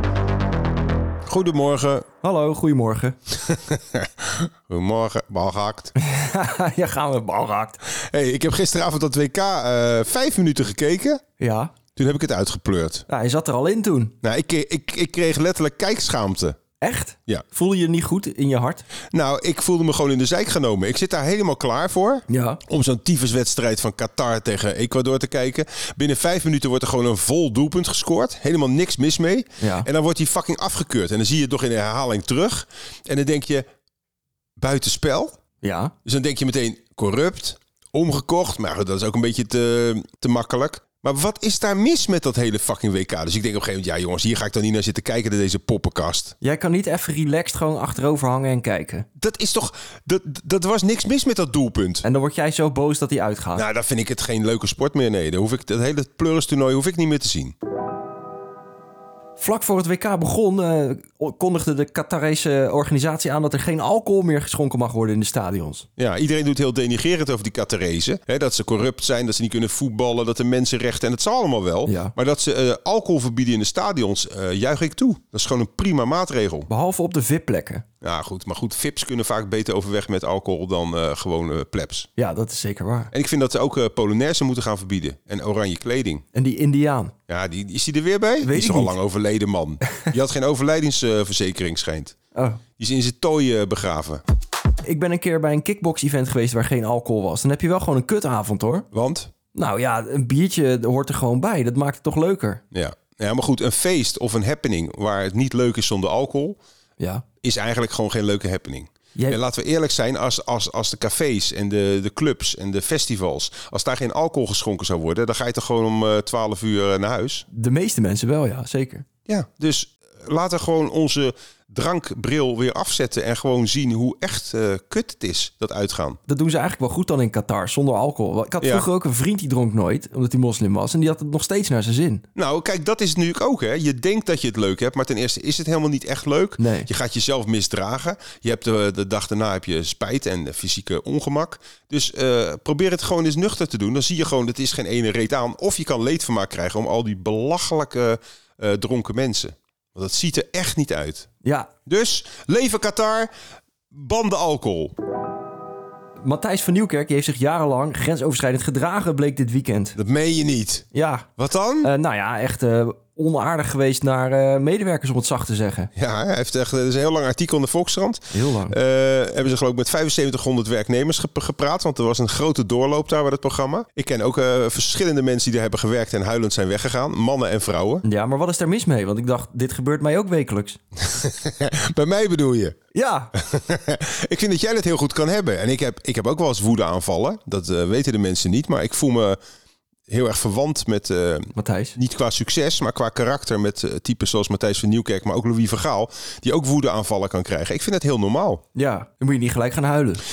Goedemorgen. Hallo, goedemorgen. Goedemorgen, bal gehakt. ja, gaan we bal raakt. Hey, ik heb gisteravond dat WK eh, vijf minuten gekeken. Ja, Toen heb ik het uitgepleurd. nou, hij zat er al in toen. Nou, ik, ik, ik kreeg letterlijk kijkschaamte. Echt? Ja. Voel je je niet goed in je hart? Nou, ik voelde me gewoon in de zijk genomen. Ik zit daar helemaal klaar voor. Ja. Om zo'n tyfuswedstrijd van Qatar tegen Ecuador te kijken. Binnen vijf minuten wordt er gewoon een vol doelpunt gescoord. Helemaal niks mis mee. Ja. En dan wordt die fucking afgekeurd. En dan zie je het nog in de herhaling terug. En dan denk je, buitenspel. Ja. Dus dan denk je meteen, corrupt, omgekocht. Maar goed, dat is ook een beetje te, te makkelijk. Maar wat is daar mis met dat hele fucking WK? Dus ik denk op een gegeven moment, ja jongens, hier ga ik dan niet naar zitten kijken naar deze poppenkast. Jij kan niet even relaxed gewoon achterover hangen en kijken. Dat is toch, dat, dat was niks mis met dat doelpunt. En dan word jij zo boos dat hij uitgaat. Nou, dan vind ik het geen leuke sport meer. Nee, dan hoef ik dat hele pleuris-toernooi hoef ik niet meer te zien. Vlak voor het WK begon eh, kondigde de Qatarese organisatie aan dat er geen alcohol meer geschonken mag worden in de stadions. Ja, iedereen doet heel denigerend over die Qatarese. Hè, dat ze corrupt zijn, dat ze niet kunnen voetballen, dat de mensenrechten... en het zal allemaal wel. Ja. Maar dat ze eh, alcohol verbieden in de stadions, eh, juich ik toe. Dat is gewoon een prima maatregel. Behalve op de VIP-plekken. Ja, goed. Maar goed, vips kunnen vaak beter overweg met alcohol dan eh gewoon eh, plebs. Ja, dat is zeker waar. En ik vind dat ze ook eh Polonaise moeten gaan verbieden. En oranje kleding. En die Indiaan. Ja, die, is die er weer bij? die is ik toch al niet. lang overleden, man. Die had geen overlijdensverzekering, schijnt. Oh. Die is in zijn tooi eh, begraven. Ik ben een keer bij een kickbox-event geweest waar geen alcohol was. Dan heb je wel gewoon een kutavond hoor. Want? Nou ja, een biertje hoort er gewoon bij. Dat maakt het toch leuker. Ja. ja, maar goed, een feest of een happening waar het niet leuk is zonder alcohol... Ja. is eigenlijk gewoon geen leuke happening. Jij- En laten we eerlijk zijn, als, als, als de cafés en de, de clubs en de festivals... als daar geen alcohol geschonken zou worden... dan ga je toch gewoon om eh, 12 uur eh, naar huis? De meeste mensen wel, ja, zeker. Ja, dus laten we gewoon onze drankbril weer afzetten en gewoon zien hoe echt eh, kut het is, dat uitgaan. Dat doen ze eigenlijk wel goed dan in Qatar, zonder alcohol. Ik had Ja. vroeger ook een vriend die dronk nooit, omdat hij moslim was. En die had het nog steeds naar zijn zin. Nou, kijk, dat is het natuurlijk ook, hè. Je denkt dat je het leuk hebt, maar ten eerste is het helemaal niet echt leuk. Nee. Je gaat jezelf misdragen. Je hebt eh, de, de dag daarna heb je spijt en eh, fysieke ongemak. Dus eh, probeer het gewoon eens nuchter te doen. Dan zie je gewoon, het is geen ene reet aan. Of je kan leedvermaak krijgen om al die belachelijke eh, dronken mensen. Want dat ziet er echt niet uit. Ja, Dus, leven Qatar, ban de alcohol. Matthijs van Nieuwkerk die heeft zich jarenlang grensoverschrijdend gedragen, bleek dit weekend. Dat meen je niet. Ja, Wat dan? eh, nou ja, echt eh, onaardig geweest naar eh, medewerkers, om het zacht te zeggen. ja, hij heeft echt, er is een heel lang artikel in de Volkskrant. Heel lang. Eh, hebben ze geloof ik met 7500 werknemers gep- gepraat. Want er was een grote doorloop daar bij het programma. Ik ken ook eh, verschillende mensen die daar hebben gewerkt en huilend zijn weggegaan. Mannen en vrouwen. Ja, maar wat is daar mis mee? Want ik dacht, dit gebeurt mij ook wekelijks. bij mij bedoel je. Ja, ik vind dat jij dat heel goed kan hebben. En ik heb, ik heb ook wel eens woede aanvallen. Dat eh, weten de mensen niet. Maar ik voel me heel erg verwant met, eh, Matthijs. niet qua succes, maar qua karakter met eh, types zoals Matthijs van Nieuwkerk, maar ook Louis Vergaal, die ook woedeaanvallen kan krijgen. Ik vind het heel normaal. Ja, dan moet je niet gelijk gaan huilen.